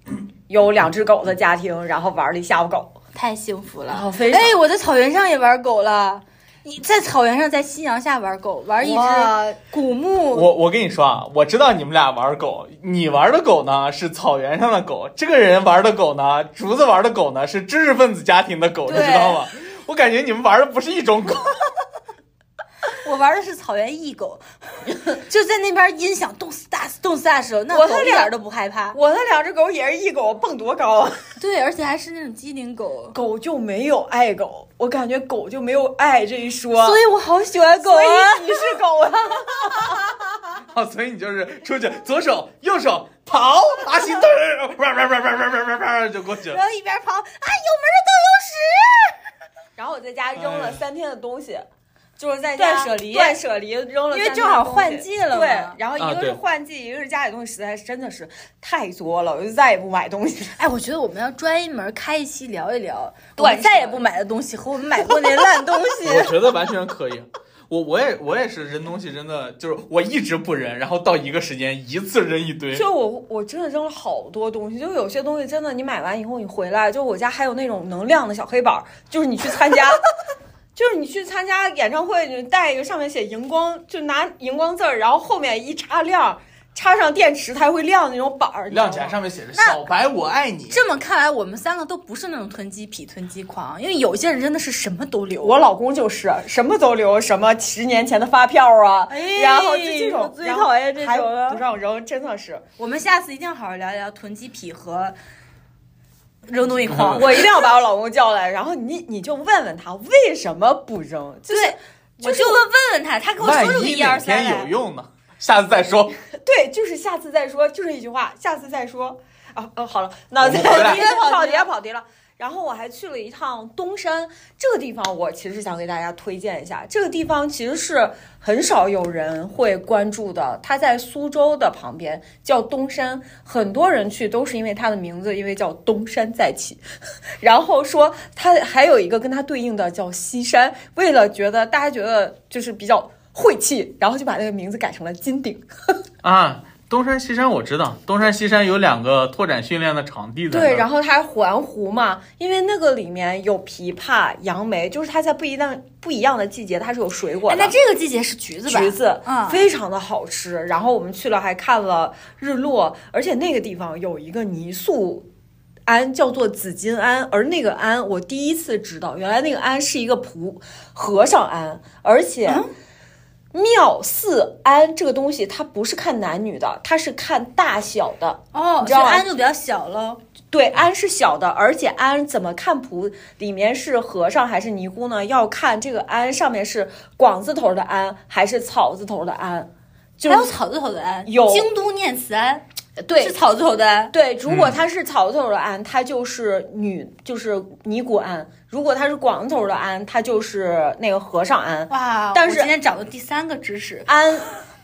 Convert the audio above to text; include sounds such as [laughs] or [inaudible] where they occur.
有两只狗的家庭，然后玩了一下午狗，太幸福了！非常哎，我在草原上也玩狗了。你在草原上，在夕阳下玩狗，玩一只哇古墓，我我跟你说啊，我知道你们俩玩狗，你玩的狗呢是草原上的狗，这个人玩的狗呢，竹子玩的狗呢是知识分子家庭的狗，你对知道吗？我感觉你们玩的不是一种狗，我玩的是草原 [laughs] Eagle，就在那边音响动次打次动次打次，那我的狗一脸点都不害怕。我的两只狗也是一狗，蹦多高啊！对，而且还是那种机灵狗，狗就没有爱狗，我感觉狗就没有爱这一说。所以我好喜欢狗所以啊。你是狗啊！啊，所以你就是出去左手右手跑，阿信嘚儿，哇哇哇哇哇哇哇哇就过去了然。后一边跑，啊，有门的然后我在家扔了哎三天的东西，就是在断家舍离断舍离扔了三天的东西，因为正好换季了嘛对，然后啊一个对是换季，一个是家里东西实在是真的是太多了，我就再也不买东西。都有屎！哎，我觉得我们要专一门开一期聊一聊，我断舍们再也不买的东西和我们买过那烂东西。我觉得完全可以。我我也我也是扔东西，真的就是我一直不扔，然后到一个时间一次扔一堆。就我我真的扔了好多东西，就有些东西真的你买完以后你回来，就我家还有那种能量的小黑板儿，就是你去参加。 [laughs] 就是你去参加演唱会，你带一个上面写荧光，就拿荧光字儿，然后后面一插亮儿，插上电池它还会亮那种板儿，你知道亮起来吗上面写着“那小白我爱你这么看来，我们三个都不是那种囤积癖、囤积狂，因为有些人真的是什么都留。我老公就是什么都留，什么十年前的发票啊，哎然后就这我种，最然后讨厌这还种了啊不让扔，真的是，我们下次一定好好聊一聊囤积癖和扔东西狂。我一定要把我老公叫来，然后你你就问问他为什么不扔，就是对，我就会问问他，他”，给我万说出个一一哪二三哎天来有。用呢？下次再说。对，就是下次再说，就是一句话，下次再说。啊哦，好了，那我们回来因为跑题了，跑题了。然后我还去了一趟东山这个地方，我其实想给大家推荐一下。这个地方其实是很少有人会关注的，它在苏州的旁边，叫东山。很多人去都是因为它的名字，因为叫东山再起。 [laughs] 然后说它还有一个跟它对应的叫西山，为了觉得大家觉得就是比较晦气，然后就把那个名字改成了金鼎。啊，东山西山我知道，东山西山有两个拓展训练的场地在那儿。对，然后它环湖嘛，因为那个里面有枇杷、杨梅，就是它在不一样不一样的季节，它是有水果哎，那的。这个季节是橘子吧？啊橘子嗯非常的好吃，然后我们去了还看了日落，而且那个地方有一个泥塑庵叫做紫金庵，而那个庵我第一次知道，原来那个庵是一个仆和尚庵，而且、嗯庙寺庵这个东西它不是看男女的，它是看大小的，哦，你知所以道吗安就比较小喽。对，庵是小的，而且庵怎么看谱里面是和尚还是尼姑呢？要看这个庵上面是广字头的庵还是草字头的庵，就还有是草字头的安，有京都念慈庵，对是草字头的安。对，如果它是草字头的庵，它就是女，就是尼姑庵；如果它是广字头的庵，它就是那个和尚庵。哇，但我是今天长了第三个知识。庵